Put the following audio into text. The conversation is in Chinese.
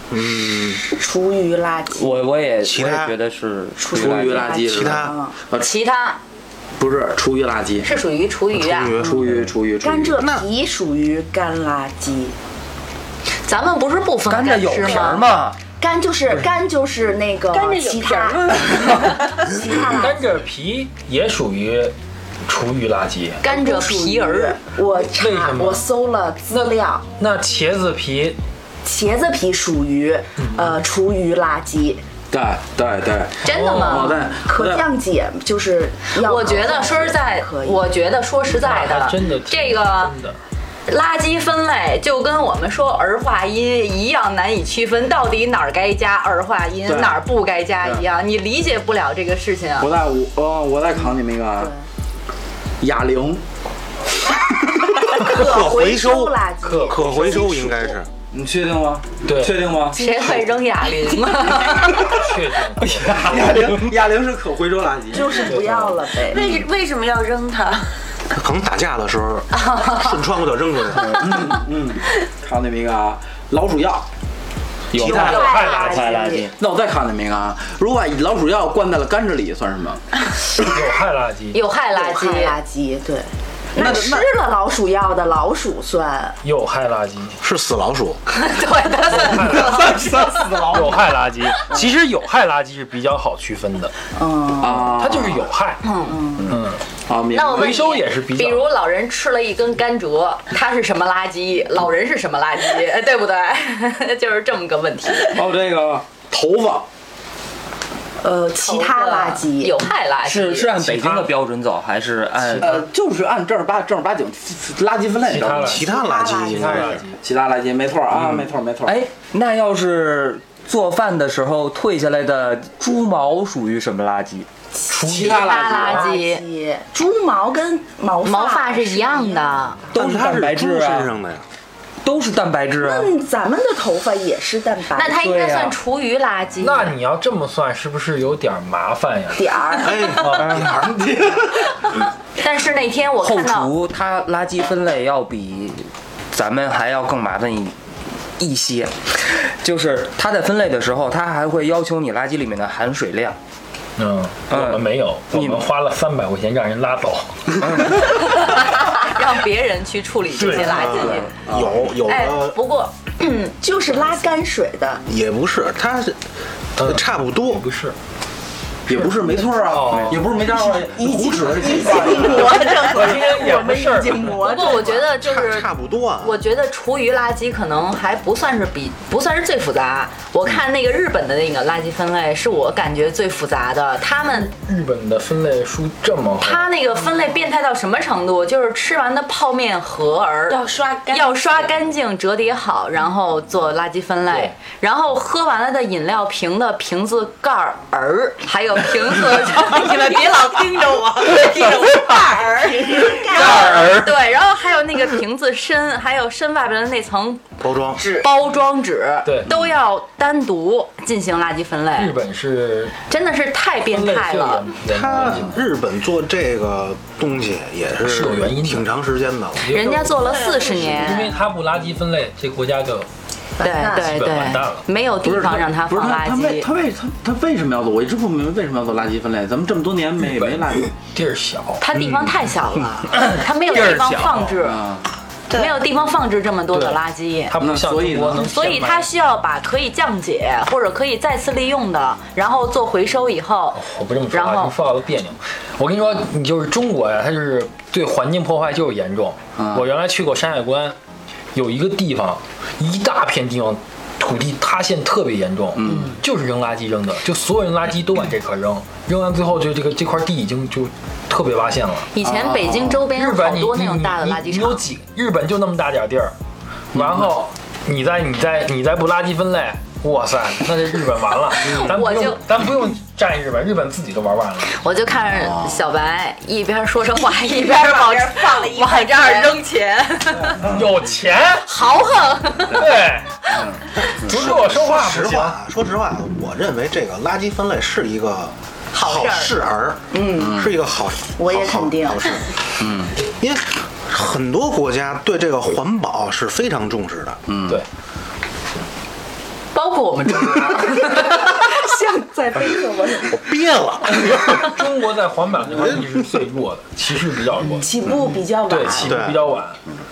厨余垃嗯圾，我我也其我他也觉得是厨余垃圾是其吧？嗯他其他不是厨余垃圾，是属于厨余啊厨。余厨余厨余厨余甘那蔗皮属于干垃圾，咱们不是不分甘蔗有吃皮儿吗？吗？干就是干就是那个甘蔗有其皮儿他吗其他甘蔗皮也属于厨余垃圾。甘蔗皮儿，我为查什么我搜了资料，那茄子皮茄子皮属于呃厨余垃圾，对对对，真的吗？哦，对，可降解就是要我觉得说实在哦可，以我觉得说实在的还，真的挺这个真的垃圾分类就跟我们说儿化音一样难以区分，到底哪儿该加儿化音对，哪儿不该加对一样，你理解不了这个事情啊。我再我哦，我再考你们一个啊，哑铃可回回收收垃圾。可可回收应该是你确定吗？对确定吗？谁会扔哑铃啊？确定，哑铃 哑铃是可回收垃圾，就是不要了呗，为为什么要扔它？可能打架的时候顺窗户就扔出去了。嗯，考你们一个啊，老鼠药。有其他有害垃圾，坏垃圾，那我再考你们一个啊，如果把老鼠药灌在了甘蔗里，算什么？有害垃圾，有害垃圾有，害垃圾对。那那吃了老鼠药的老鼠算有害垃圾，是死老鼠，对 的，有害垃圾。其实有害垃圾是比较好区分的，啊，它就是有害。啊，明白那我问回你收也是比较比如老人吃了一根甘蔗，它是什么垃圾？老人是什么垃圾？ 呃对不对？ 就是这么个问题。还有哦这个头发，呃其他垃圾有害垃圾是是按北京的标准走，还是按呃，就是按正儿八正儿八经垃圾分类其他的，垃其他垃圾，圾应其他该垃是圾。其他垃圾没错啊，没错没错。哎，那要是做饭的时候退下来的猪毛属于什么垃圾？啊厨其余他垃圾垃圾，圾，猪毛跟毛毛发是一样的，都但是它蛋是白猪质身啊，上的呀，都是蛋白质啊。嗯，咱们的头发也是蛋白那它应该对呀啊算厨余垃圾。那你要这么算，是不是有点麻烦呀？点儿，哎，但是那天我后看到，厨它垃圾分类要比咱们还要更麻烦一一些，就是它在分类的时候，它还会要求你垃圾里面的含水量。嗯，我们没有，我你们花了三百块钱让人拉走。 让别人去处理这些垃 圾。有有啊哎的，不过就是拉泔水的，也不是，它是嗯差不多，不是，也不是没错啊，也不是没家伙，五指磨着，也我不们是已经磨不着。过我觉得就差是差不多啊。我觉得厨余垃圾可能还不算是比不算是最复杂。我看那个日本的那个垃圾分类是我感觉最复杂的，他们日本的分类书这么厚，他那个分类变态到什么程度？就是吃完的泡面盒儿要刷干，要刷干净、折叠好，然后做垃圾分类对，然后喝完了的饮料瓶的瓶子盖儿，还有瓶 子，你们别老盯着我，这种范儿，盖儿，对，然后还有那个瓶子身，还有身外边的那层包装包装纸，对都要单独进行垃圾分日类，本是真的是太变分类态最了。严他严日本做这个东西也是是有原因的挺长时间的。格人家做了四十因为年，他不垃圾分类，这国家就对对基本完蛋对了，没有地不是方让他他不是放他垃他为圾。他为他他为什么要做？我一直不明白为什么要做垃圾分类。咱们这么多年没没垃圾，地儿小，它地方太小了，嗯它没有地方放置，没有地方放置这么多的垃圾，啊它不那像所以中呢国能嗯所以填满它需要把可以降解或者可以再次利用的，然后做回收以后，我不这么说然话，后你说话都别扭。我跟你说，你就是中国呀，它就是对环境破坏就是严重。嗯我原来去过山海关，有一个地方，一大片地方土地塌陷特别严重，嗯，就是扔垃圾扔的，就所有人垃圾都往这块 扔，扔完最后就这个这块地已经就特别挖陷了。以前北京周边哦日有本好你多那你种大的你垃圾你有场，嗯几？日本就那么大点儿地儿，然后你再你再你再不垃圾分类，哇塞，那这日本完了。咱 不我就用咱不用站日本，日本自己都玩完了。我就看哦着小白一边说着 话，一边往往这儿放了一块往这儿钱扔钱， 有钱，豪横。对，不是我说话不实行。话，说实话，我认为这个垃圾分类是一个好事儿，嗯，是一个好，我也肯定好好事，嗯，因为很多国家对这个环保是非常重视的，嗯，对， 包括我们中国，像在背着我，我憋了，中国在环保这块意识最弱的，歧视比较弱，起步比较晚。对，起步比较晚。